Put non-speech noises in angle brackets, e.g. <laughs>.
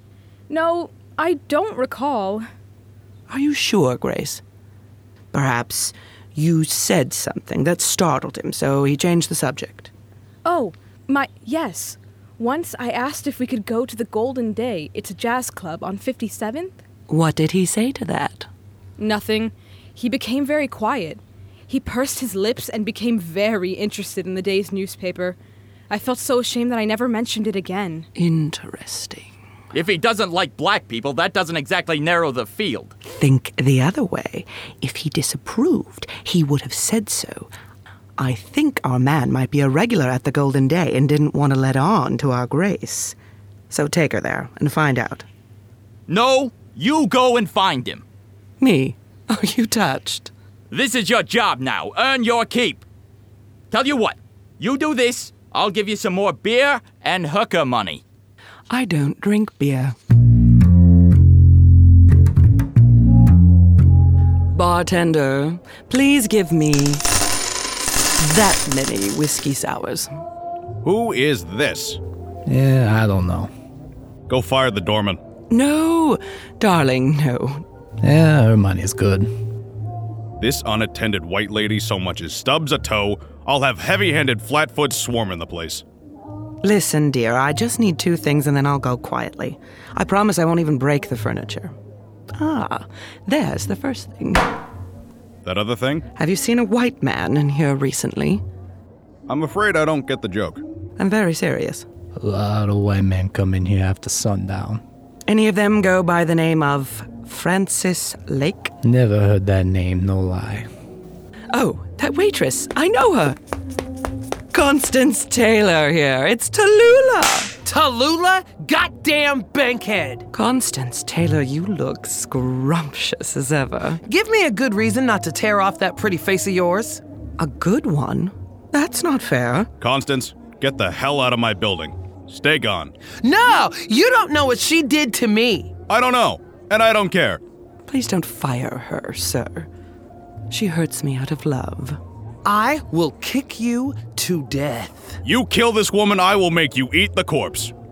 No, I don't recall. Are you sure, Grace? Perhaps you said something that startled him, so he changed the subject. Oh, my, yes. Once I asked if we could go to the Golden Day. It's a jazz club on 57th. What did he say to that? Nothing. He became very quiet. He pursed his lips and became very interested in the day's newspaper. I felt so ashamed that I never mentioned it again. Interesting. If he doesn't like black people, that doesn't exactly narrow the field. Think the other way. If he disapproved, he would have said so. I think our man might be a regular at the Golden Day and didn't want to let on to our Grace. So take her there and find out. No, you go and find him. Me? <laughs> Are you touched? This is your job now. Earn your keep. Tell you what, you do this, I'll give you some more beer and hooker money. I don't drink beer. Bartender, please give me that many whiskey sours. Who is this? Yeah, I don't know. Go fire the doorman. No, darling, no. Yeah, her money's good. This unattended white lady so much as stubs a toe, I'll have heavy handed flatfoot swarming the place. Listen, dear, I just need two things and then I'll go quietly. I promise I won't even break the furniture. Ah, there's the first thing. That other thing? Have you seen a white man in here recently? I'm afraid I don't get the joke. I'm very serious. A lot of white men come in here after sundown. Any of them go by the name of Francis Lake? Never heard that name, no lie. Oh, that waitress. I know her. Constance Taylor here. It's Tallulah. Tallulah? Goddamn bankhead! Constance Taylor, you look scrumptious as ever. Give me a good reason not to tear off that pretty face of yours. A good one? That's not fair. Constance, get the hell out of my building. Stay gone. No! You don't know what she did to me! I don't know, and I don't care. Please don't fire her, sir. She hurts me out of love. I will kick you to death. You kill this woman, I will make you eat the corpse.